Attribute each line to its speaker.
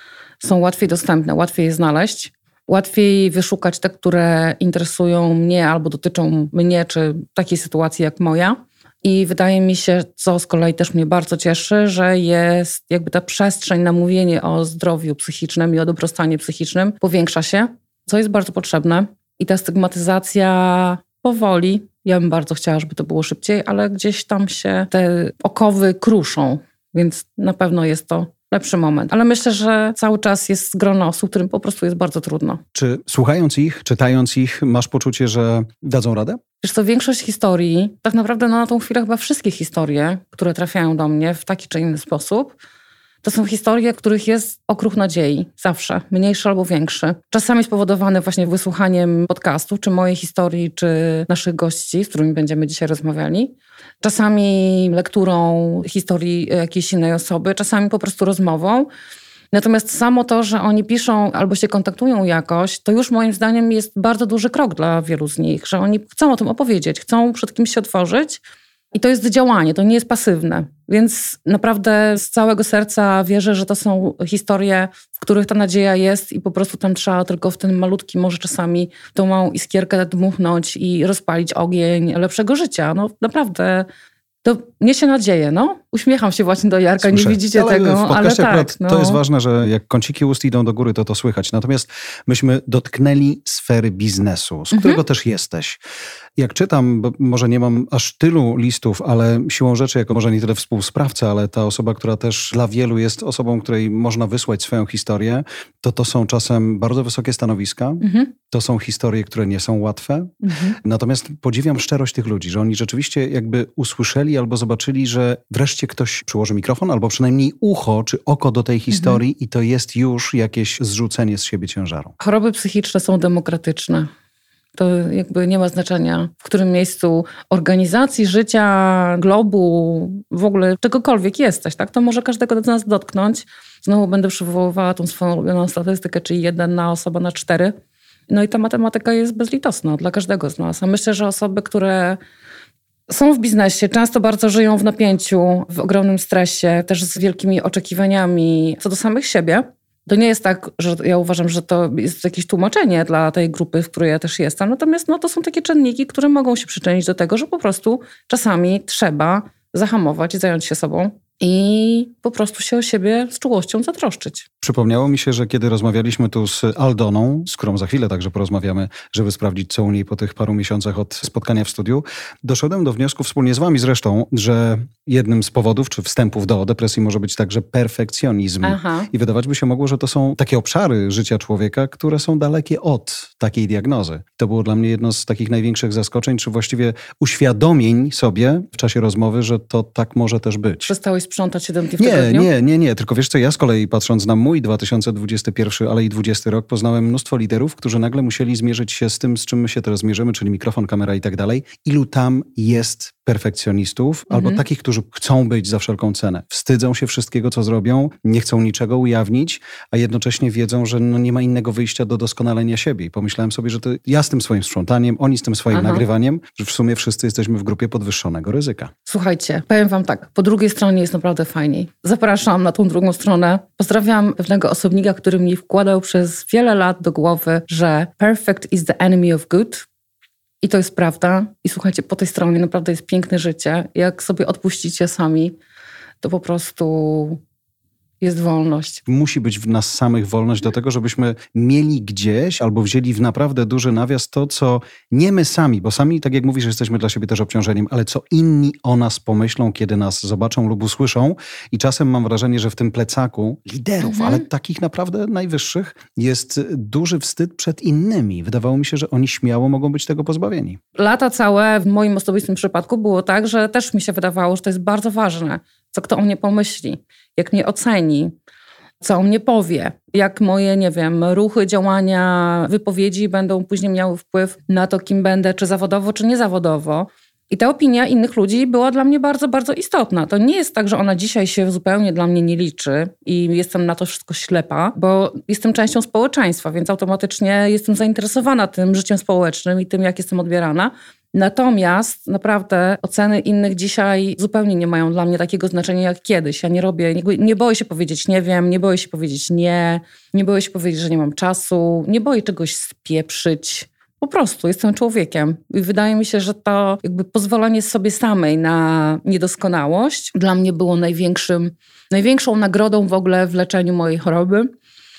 Speaker 1: są łatwiej dostępne, łatwiej je znaleźć. Łatwiej wyszukać te, które interesują mnie albo dotyczą mnie, czy takiej sytuacji jak moja. I wydaje mi się, co z kolei też mnie bardzo cieszy, że jest jakby ta przestrzeń na mówienie o zdrowiu psychicznym i o dobrostanie psychicznym powiększa się, co jest bardzo potrzebne. I ta stygmatyzacja powoli, ja bym bardzo chciała, żeby to było szybciej, ale gdzieś tam się te okowy kruszą, więc na pewno jest to lepszy moment. Ale myślę, że cały czas jest grono osób, którym po prostu jest bardzo trudno.
Speaker 2: Czy słuchając ich, czytając ich, masz poczucie, że dadzą radę?
Speaker 1: Wiesz to większość historii, tak naprawdę no, na tą chwilę chyba wszystkie historie, które trafiają do mnie w taki czy inny sposób, to są historie, których jest okruch nadziei, zawsze, mniejszy albo większy. Czasami spowodowane właśnie wysłuchaniem podcastu, czy mojej historii, czy naszych gości, z którymi będziemy dzisiaj rozmawiali. Czasami lekturą historii jakiejś innej osoby, czasami po prostu rozmową. Natomiast samo to, że oni piszą albo się kontaktują jakoś, to już moim zdaniem jest bardzo duży krok dla wielu z nich, że oni chcą o tym opowiedzieć, chcą przed kimś się otworzyć i to jest działanie, to nie jest pasywne. Więc naprawdę z całego serca wierzę, że to są historie, w których ta nadzieja jest i po prostu tam trzeba tylko w ten malutki, może czasami tą małą iskierkę dmuchnąć i rozpalić ogień lepszego życia. No naprawdę to niesie nadzieję, no. Uśmiecham się właśnie do Jarka, Słyszę. nie widzicie
Speaker 2: ale
Speaker 1: tego, ale tak.
Speaker 2: No. To jest ważne, że jak kąciki ust idą do góry, to to słychać. Natomiast myśmy dotknęli sfery biznesu, z którego mhm. też jesteś. Jak czytam, bo może nie mam aż tylu listów, ale siłą rzeczy, jako może nie tyle współsprawca, ale ta osoba, która też dla wielu jest osobą, której można wysłać swoją historię, to to są czasem bardzo wysokie stanowiska. Mhm. To są historie, które nie są łatwe. Mhm. Natomiast podziwiam szczerość tych ludzi, że oni rzeczywiście jakby usłyszeli albo zobaczyli, że wreszcie ktoś przyłoży mikrofon, albo przynajmniej ucho czy oko do tej historii mhm. i to jest już jakieś zrzucenie z siebie ciężaru.
Speaker 1: Choroby psychiczne są demokratyczne. To jakby nie ma znaczenia, w którym miejscu organizacji życia, globu, w ogóle czegokolwiek jesteś, tak? To może każdego z nas dotknąć. Znowu będę przywoływała tą swoją ulubioną statystykę, czyli jedna osoba na cztery. No i ta matematyka jest bezlitosna dla każdego z nas. A myślę, że osoby, które są w biznesie, często bardzo żyją w napięciu, w ogromnym stresie, też z wielkimi oczekiwaniami co do samych siebie. To nie jest tak, że ja uważam, że to jest jakieś tłumaczenie dla tej grupy, w której ja też jestem. Natomiast no, to są takie czynniki, które mogą się przyczynić do tego, że po prostu czasami trzeba zahamować i zająć się sobą i po prostu się o siebie z czułością zatroszczyć.
Speaker 2: Przypomniało mi się, że kiedy rozmawialiśmy tu z Aldoną, z którą za chwilę także porozmawiamy, żeby sprawdzić, co u niej po tych paru miesiącach od spotkania w studiu, doszedłem do wniosku wspólnie z wami zresztą, że jednym z powodów czy wstępów do depresji może być także perfekcjonizm. Aha. I wydawać by się mogło, że to są takie obszary życia człowieka, które są dalekie od takiej diagnozy. To było dla mnie jedno z takich największych zaskoczeń, czy właściwie uświadomień sobie w czasie rozmowy, że to tak może też być.
Speaker 1: Przestałeś sprzątać 7 dni
Speaker 2: w nie, Nie, nie, nie. Tylko wiesz co, ja z kolei patrząc na mój 2021, ale i 20 rok, poznałem mnóstwo liderów, którzy nagle musieli zmierzyć się z tym, z czym my się teraz mierzymy, czyli mikrofon, kamera i tak dalej. Ilu tam jest perfekcjonistów mhm. albo takich, którzy chcą być za wszelką cenę. Wstydzą się wszystkiego, co zrobią, nie chcą niczego ujawnić, a jednocześnie wiedzą, że no nie ma innego wyjścia do doskonalenia siebie. I pomyślałem sobie, że to ja z tym swoim sprzątaniem, oni z tym swoim Aha. nagrywaniem, że w sumie wszyscy jesteśmy w grupie podwyższonego ryzyka.
Speaker 1: Słuchajcie, powiem wam tak, po drugiej stronie jest naprawdę fajniej. Zapraszam na tą drugą stronę. Pozdrawiam pewnego osobnika, który mi wkładał przez wiele lat do głowy, że perfect is the enemy of good. I to jest prawda. I słuchajcie, po tej stronie naprawdę jest piękne życie. Jak sobie odpuścicie sami, to po prostu jest wolność.
Speaker 2: Musi być w nas samych wolność do tego, żebyśmy mieli gdzieś albo wzięli w naprawdę duży nawias to, co nie my sami, bo sami, tak jak mówisz, jesteśmy dla siebie też obciążeniem, ale co inni o nas pomyślą, kiedy nas zobaczą lub usłyszą. I czasem mam wrażenie, że w tym plecaku liderów, mhm. ale takich naprawdę najwyższych, jest duży wstyd przed innymi. Wydawało mi się, że oni śmiało mogą być tego pozbawieni.
Speaker 1: Lata całe w moim osobistym przypadku było tak, że też mi się wydawało, że to jest bardzo ważne, co kto o mnie pomyśli jak mnie oceni, co on mnie powie, jak moje, nie wiem, ruchy, działania, wypowiedzi będą później miały wpływ na to, kim będę, czy zawodowo, czy niezawodowo. I ta opinia innych ludzi była dla mnie bardzo, bardzo istotna. To nie jest tak, że ona dzisiaj się zupełnie dla mnie nie liczy i jestem na to wszystko ślepa, bo jestem częścią społeczeństwa, więc automatycznie jestem zainteresowana tym życiem społecznym i tym, jak jestem odbierana. Natomiast naprawdę oceny innych dzisiaj zupełnie nie mają dla mnie takiego znaczenia jak kiedyś. Ja nie robię, nie, nie boję się powiedzieć nie wiem, nie boję się powiedzieć nie, nie boję się powiedzieć, że nie mam czasu, nie boję czegoś spieprzyć. Po prostu jestem człowiekiem i wydaje mi się, że to jakby pozwolenie sobie samej na niedoskonałość dla mnie było największym, największą nagrodą w ogóle w leczeniu mojej choroby.